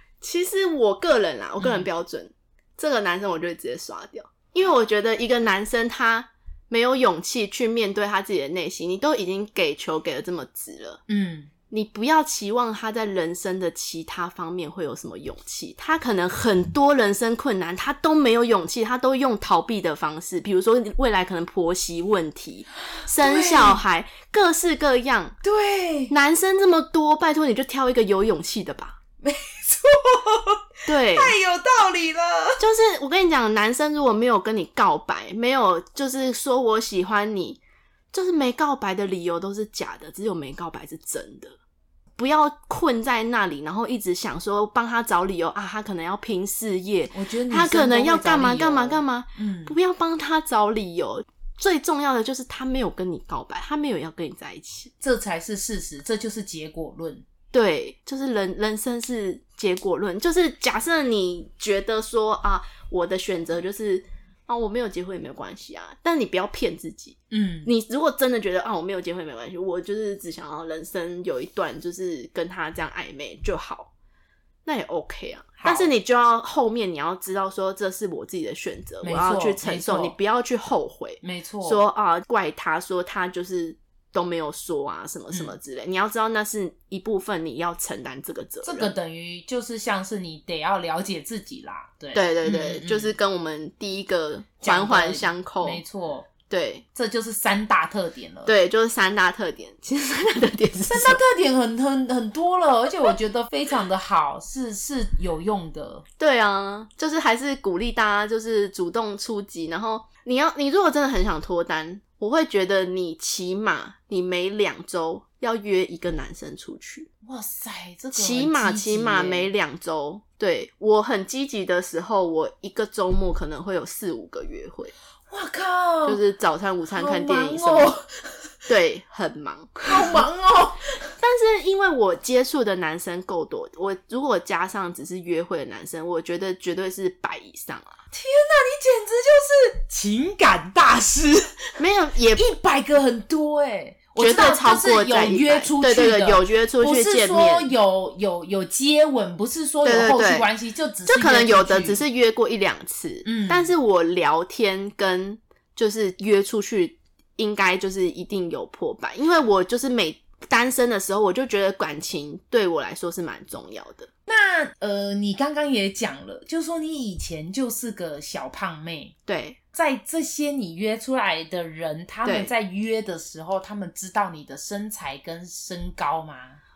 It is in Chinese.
其实我个人啦，我个人嗯标准，这个男生我就会直接刷掉，因为我觉得一个男生他没有勇气去面对他自己的内心，你都已经给球给的这么直了。嗯，你不要期望他在人生的其他方面会有什么勇气，他可能很多人生困难他都没有勇气，他都用逃避的方式，比如说未来可能婆媳问题、生对小孩，各式各样。对，男生这么多，拜托你就挑一个有勇气的吧。没错，对，太有道理了。就是我跟你讲，男生如果没有跟你告白，没有就是说我喜欢你，就是没告白的理由都是假的，只有没告白是真的。不要困在那里，然后一直想说帮他找理由啊，他可能要拼事业，我觉得他可能要干嘛干嘛干嘛，嘛，嗯，不要帮他找理由。最重要的就是他没有跟你告白，他没有要跟你在一起。这才是事实，这就是结果论。对，就是人人生是结果论，就是假设你觉得说啊，我的选择就是啊，我没有结婚也没有关系啊，但你不要骗自己。嗯，你如果真的觉得啊，我没有结婚也没关系，我就是只想要人生有一段就是跟他这样暧昧就好，那也 OK 啊。好但是你就要后面你要知道说这是我自己的选择，我没错要去承没受，错你不要去后悔。没错。说啊怪他，说他就是都没有说啊什么什嗯么之类。你要知道，那是一部分你要承担这个责这任。个等于就是像是你得要了解自己啦，对，对对嗯对，嗯就是跟我们第一个讲的环环相扣。没错，对这就是三大特点了。，对，就是三大特点。 其实三大特点是三什大么？特点很很很多了，而且我觉得非常的好，是是有用的。对啊，就是还是鼓励大家就是主动出击。然后你要，你如果真的很想脱单，我会觉得你起码你每两周要约一个男生出去。哇塞，这个很起码积极起耶码每两周，对我很积极的时候，我一个周末可能会有四五个约会，哇靠，就是早餐、午餐、哦好看电影什忙么的，哦，对，很忙。 好忙哦。但是因为我接触的男生够多，我如果加上只是约会的男生，我觉得绝对是百以上啊，你简直就是情感大师，没有也一百个很多哎、欸，我绝知道对超过就是有在一百约出去对的，对对，有约出不去是见说面。有有有接吻，不是说对对有后续对关系，就只是就可能约出有的去只是约过一两次，嗯但是我聊天跟就是约出去，应该就是一定有破百，因为我就是每单身的时候，我就觉得感情对我来说是蛮重要的。那呃，你刚刚也讲了，就说你以前就是个小胖妹。对在这些你约出来的人，他对们在约的时候，他们知道你的身材跟身高吗？